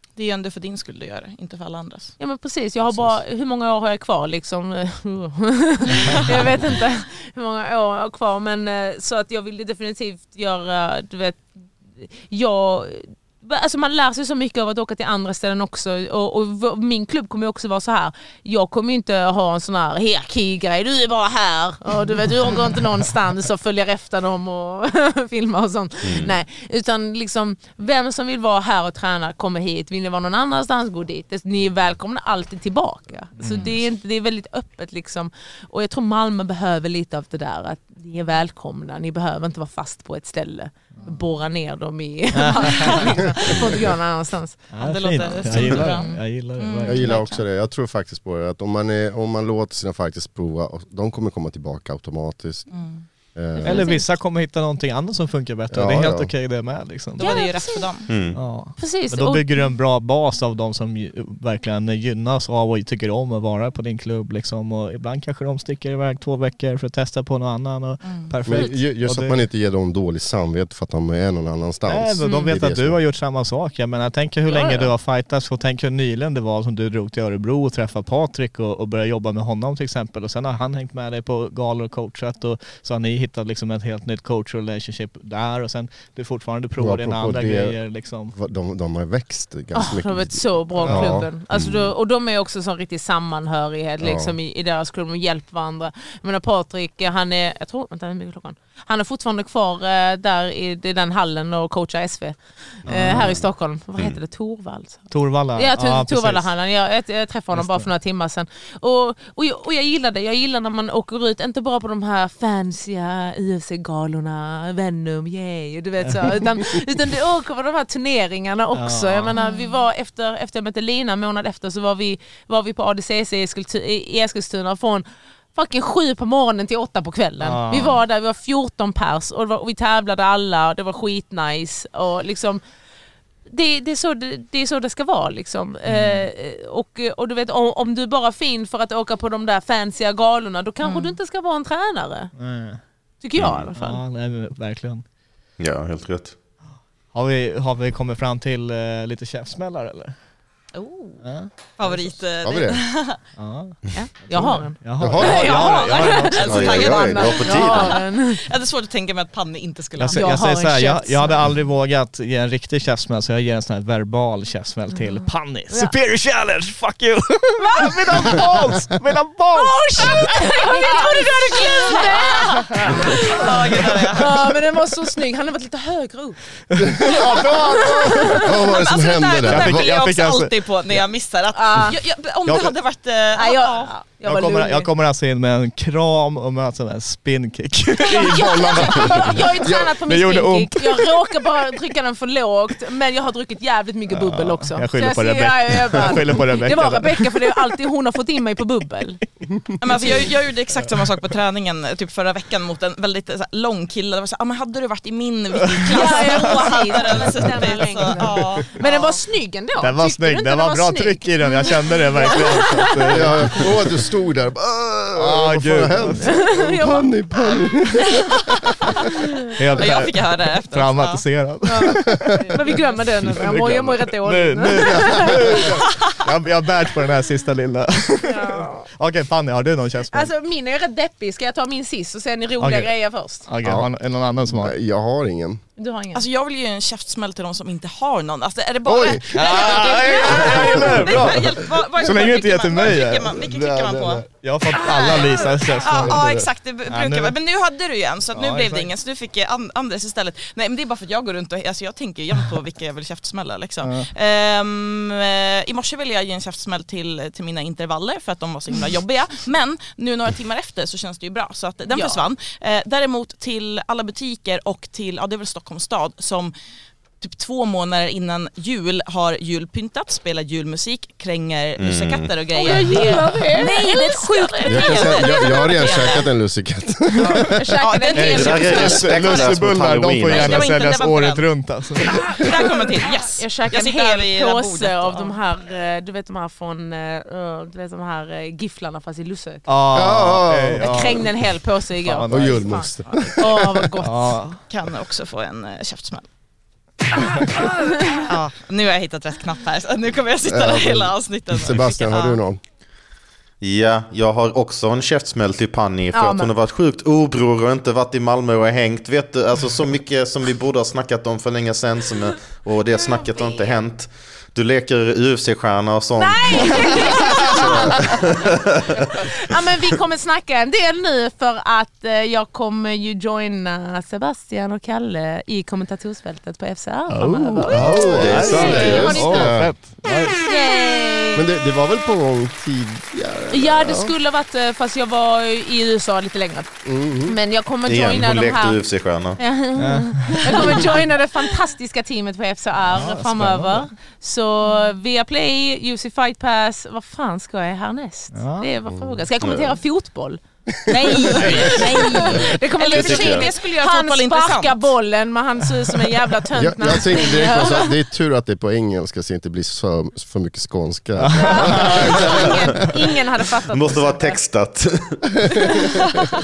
Det är ju ändå för din skull du gör det, inte för alla andras. Ja men precis, jag har bara, hur många år har jag kvar liksom? jag vet inte hur många år jag har kvar men eh, så att jag vill definitivt göra, du vet, jag Alltså man lär sig så mycket av att åka till andra ställen också och, och min klubb kommer också vara så här. Jag kommer inte ha en sån här hierarkigrej, du är bara här och du vet du går inte någonstans och följer efter dem och filmar och sånt. Nej, utan liksom vem som vill vara här och träna kommer hit, vill ni vara någon annanstans gå dit. Ni är välkomna alltid tillbaka. Så det är, inte, det är väldigt öppet liksom. Och jag tror Malmö behöver lite av det där att ni är välkomna, ni behöver inte vara fast på ett ställe. Borra ner dem i Det får inte gå någon annanstans. Ja, det låter jag gillar det. Jag gillar det. Mm. Jag gillar också det. Jag tror faktiskt på det. Att om man, är, om man låter sina fighters prova, de kommer komma tillbaka automatiskt. Mm. Eh, Eller vissa kommer hitta någonting annat som funkar bättre. Ja, det är helt ja. okej det med liksom. Då var det ju rätt för dem. Mm. Ja. Precis. Men då bygger du en bra bas av de som verkligen gynnas av och tycker om att vara på din klubb liksom. Och ibland kanske de sticker iväg två veckor för att testa på någon annan och Mm. perfekt. men ju- just Och att man inte ger dem dåligt samvete för att de är någon annanstans. Nej, men de Mm. vet att du har gjort samma sak. Jag menar, tänk hur Ja, länge ja. du har fightats och tänk hur nyligen det var som du drog till Örebro och träffade Patrik och, och började jobba med honom till exempel. Och sen har han hängt med dig på galor och coachat och så har ni hittat liksom ett helt nytt coach relationship där och sen du fortfarande provar dina andra det- grejer liksom. De, de har växt ganska Ah, mycket. de är så bra Ja. klubben. Alltså då, och de är också sån riktig sammanhörighet Ja. liksom, i, i deras klubb. De hjälper varandra. Jag menar Patrik, han är, jag tror, vänta är klockan? Han är fortfarande kvar eh, där i, i den hallen och coachar SV. Eh, här i Stockholm. Vad heter det? Torvalds? Torvalla. Ja, Tor- precis. Torvallahallen. Jag, jag, jag träffade honom bara för några timmar sedan. Och, och, jag, och jag gillar det. Jag gillar när man åker ut, inte bara på de här fansiga UFC-galorna, Venom, yay, du vet så. Utan, utan det åker de här turneringarna också. Ja. Jag menar, vi var efter, efter jag mötte Lina, månad efter, så var vi, var vi på ADCC i Eskilstuna från fucking sju på morgonen till åtta på kvällen. Ja. Vi var där, vi var 14 pers och, var, och vi tävlade alla och det var skitnice. Och liksom, det, det, är så det, det är så det ska vara. Liksom. Mm. Eh, och, och du vet, om, om du är bara fin för att åka på de där fancy galorna, då kanske Mm. du inte ska vara en tränare. Nej. Tycker jag i alla fall. Ja, nej, men verkligen. Ja, helt rätt. Har vi, har vi kommit fram till eh, lite käftsmällar eller? Oh. Ja. Favorit... eh, Har vi det? Ja. Ja, jag har en. Jag har, Jaha. jag, jag har, jag har en också. Oj, taggad. oj, oj, det var på Jag har. Jag hade svårt att tänka mig att Panne inte skulle Jag, ha sä- Jag jag säger har så här, en jag, jag hade aldrig vågat ge en riktig käftsmäll så jag ger en sån här verbal käftsmäll till Panny. Superior challenge, fuck you! mina balls! Mina balls! Oh shit! Jag trodde du hade glömt det! Ja. Ja, men den var så snygg. Han hade varit lite högre upp. Vad var det som Alltså, hände där, fick- jag jag fick alltså- på när jag missar. Att, Ah. jag, jag, om Jag- det hade varit... eh, Nej, ja, jag, jag Jag kommer, jag kommer alltså in med en kram och med alltså en spinkick i bollarna. Jag har ju tränat på min spinkick. Jag råkar bara trycka den för lågt, men jag har druckit jävligt mycket bubbel också. jag skyller på ser- Rebecca. ja, jag bara- Jag skyller på Rebecca Det var. Rebecca för det är alltid hon har fått in mig på bubbel. Men alltså, jag, jag gjorde exakt samma sak på träningen typ förra veckan mot en väldigt så här, lång kille. Det var så, här, ah, men hade du varit i min viktklass Ja, då hade den suttit. Ja. Men den var snygg ändå. Den var Tyckte snygg, den var bra snygg? tryck i den, jag kände det verkligen. Ja, stod där och bara, Ah, "Åh, vad fan gud. har hänt? Panny, panny. Helt Ja, jag fick höra det efter. traumatiserad. Men vi glömmer det nu. Jag mår, jag mår rätt dåligt. nu. Jag, jag bär på den här sista lilla. Ja. Okej Fanny, har du någon käftsmäll? Alltså min är rätt deppig. Ska jag ta min sist och sen roliga Okej. grejer först? Okej, Ja. har är det någon annan som har? Jag har ingen. Du har ingen? Alltså jag vill ge en käftsmäll till de som inte har någon. Alltså är det bara... Oj! Så länge du inte ger till mig, Vilken klickar man på? Jag har fått alla Lisas Ja, käftsmäll. ja exakt, det brukar vara. Men nu hade du ju en så nu blev det ingen så du fick an- Andres istället. Nej men det är bara för att jag går runt och alltså, jag tänker jämt på vilka jag vill käftsmälla liksom. Ehm, eh, I morse ville jag ge en käftsmäll till, till mina intervaller för att de var så himla jobbiga. Men nu några timmar efter så känns det ju bra så att den försvann. Eh, däremot till alla butiker och till, ja det är väl Stockholms stad som typ två månader innan jul har julpyntat, spelar julmusik, kränger lussekatter och grejer. Jag gillar det. Nej, det är ett sjukt beteende. jag, jag har redan käkat en lussekatt. Jag käkade en Lussebullar, de får halloween. gärna säljas året runt alltså. Där kommer till, yes. Jag käkade en hel påse av de här, eh, du vet de här från, eh, du vet de här eh, gifflarna fast i Ja. okej, Jag ja. krängde en hel påse igår. Fan, Och julmust. Åh vad gott. Kan också få en käftsmäll. Ja, nu har jag hittat rätt knapp här, så nu kommer jag sitta där hela avsnittet. Sebastian, har du någon? Ja, jag har också en käftsmäll till Panny för Ja, att hon har varit sjukt obror och inte varit i Malmö och hängt. Vet du, alltså så mycket som vi borde ha snackat om för länge sedan som är, och det snacket har inte hänt. Du leker UFC-stjärna och sånt. Ja, men vi kommer snacka en del nu för att eh, jag kommer ju joina Sebastian och Kalle i kommentatorsfältet på FCR framöver. det är sant. Har Just ni det. Fett. Yay! Men det, det var väl på gång tidigare? Ja det skulle ha varit, eh, fast jag var i USA lite längre. Men jag kommer Igen, joina hon de här... UFC-stjärna. Jag kommer joina det fantastiska teamet på FCR framöver. Så Viaplay, UC Fight Pass, vad fan ska jag härnäst? Ja. Det var frågan. Ska jag kommentera fotboll? Nej, nej. Det kommer bli tycker jag. det skulle göra Han sparkar intressant. bollen men han ser ut som en jävla tönt Jag, jag tänkte direkt springer. på så att det är tur att det är på engelska så det inte blir för, för mycket skånska. ingen, ingen hade fattat. Det måste vara textat.